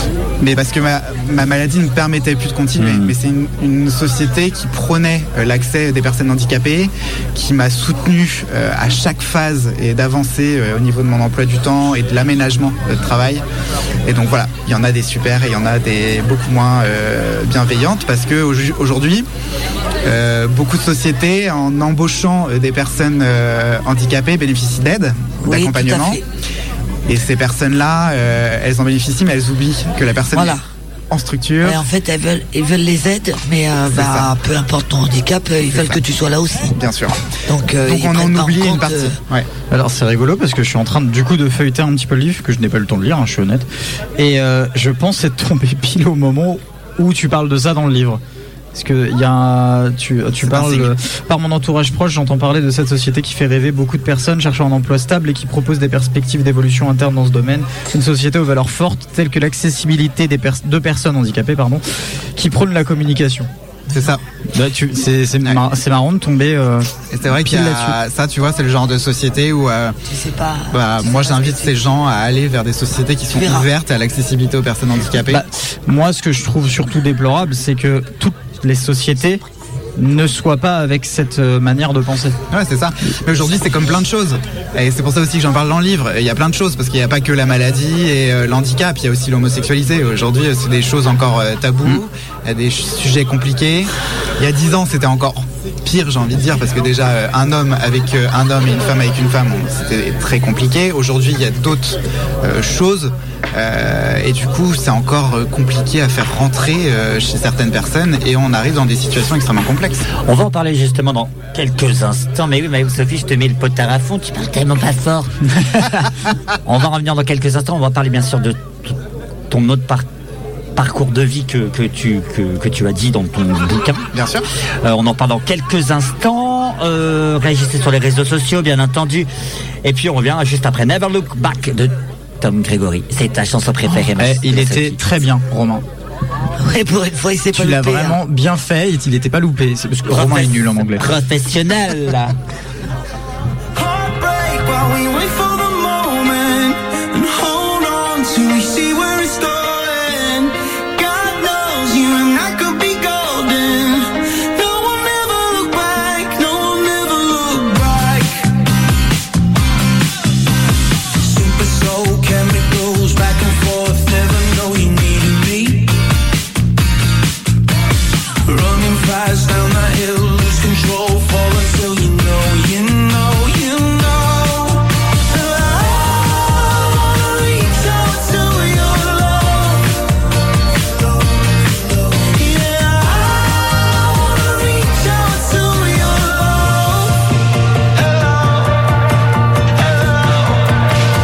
Mais parce que ma, ma maladie ne me permettait plus de continuer. Mais c'est une, une société qui prônait euh, l'accès des personnes handicapées, qui m'a soutenu euh, à chaque phase et d'avancée euh, au niveau de mon emploi du temps et de l'aménagement euh, de travail. Et donc voilà, il y en a des super et il y en a des beaucoup moins euh, bienveillantes parce que au- aujourd'hui, euh, beaucoup de sociétés en embauchant euh, des personnes euh, handicapées bénéficient d'aide, Oui, d'accompagnement. tout à fait. Et ces personnes-là, euh, elles en bénéficient, mais elles oublient que la personne Voilà. est en structure. Ouais, en fait, elles veulent, ils veulent les aides, mais euh, bah, ça. peu importe ton handicap, euh, ils veulent que tu sois là aussi. Bien sûr. Donc, euh, Donc ils on prennent en pas oublie une compte, partie. euh, Ouais. Alors c'est rigolo parce que je suis en train du coup de feuilleter un petit peu le livre que je n'ai pas eu le temps de lire, hein, je suis honnête. Et euh, je pense être tombé pile au moment où tu parles de ça dans le livre. Parce que il y a un- tu, tu C'est parles un signe. euh, par mon entourage proche, j'entends parler de cette société qui fait rêver beaucoup de personnes cherchant un emploi stable et qui propose des perspectives d'évolution interne dans ce domaine. Une société aux valeurs fortes telles que l'accessibilité des pers- de personnes handicapées, pardon, qui prône la communication. C'est ça. Là, tu, c'est, c'est mar- c'est marrant de tomber. euh, Et c'est vrai qu'il y Pile a là-dessus. ça, tu vois, c'est le genre de société où euh, tu sais pas. bah, tu sais moi pas ce j'invite que ces gens à aller vers des sociétés qui sont verras. ouvertes à l'accessibilité aux personnes handicapées. Bah, moi, ce que je trouve surtout déplorable, c'est que toutes les sociétés ne soit pas avec cette euh, manière de penser. Ouais, c'est ça. Mais aujourd'hui, c'est comme plein de choses. Et c'est pour ça aussi que j'en parle dans le livre. Et Il y a plein de choses, parce qu'il n'y a pas que la maladie et euh, l'handicap, il y a aussi l'homosexualité. Aujourd'hui, euh, c'est des choses encore euh, taboues, il y a des ch- sujets compliqués. Il y a dix ans, c'était encore pire, j'ai envie de dire, parce que déjà, euh, un homme avec euh, un homme et une femme avec une femme, on- c'était très compliqué. Aujourd'hui, il y a d'autres euh, choses. euh, et du coup, c'est encore euh, compliqué à faire rentrer euh, chez certaines personnes et on arrive dans des situations extrêmement complexes. On va en parler justement dans quelques instants. Mais oui, mais Sophie, je te mets le potard à fond. Tu parles tellement pas fort. on va en revenir dans quelques instants. On va parler bien sûr de t- ton autre par- parcours de vie que, que tu, que, que tu as dit dans ton bouquin. Bien sûr. Euh, on en parle dans quelques instants. Euh, réagissez sur les réseaux sociaux, bien entendu. Et puis on revient juste après Never Look Back de Tom Gregory. C'est ta chanson préférée. ma- Eh, il ma était Sophie. très bien, Romain. Et pour une fois, il s'est pas Tu l'as loupé, hein. vraiment bien fait. Il n'était pas loupé. C'est parce que Romain est Professe- nul en anglais. Professionnel. là. Heartbreak while we wait for the moment and hold on till we see where it's going. God knows you and I could be golden. No one ever look back, no one ever look back. Super soul chemicals back and forth, never know you needed me. Running fast down that hill, lose control, fall until you know, you know, you know. I reach out to your love. Yeah, I wanna reach out to your love.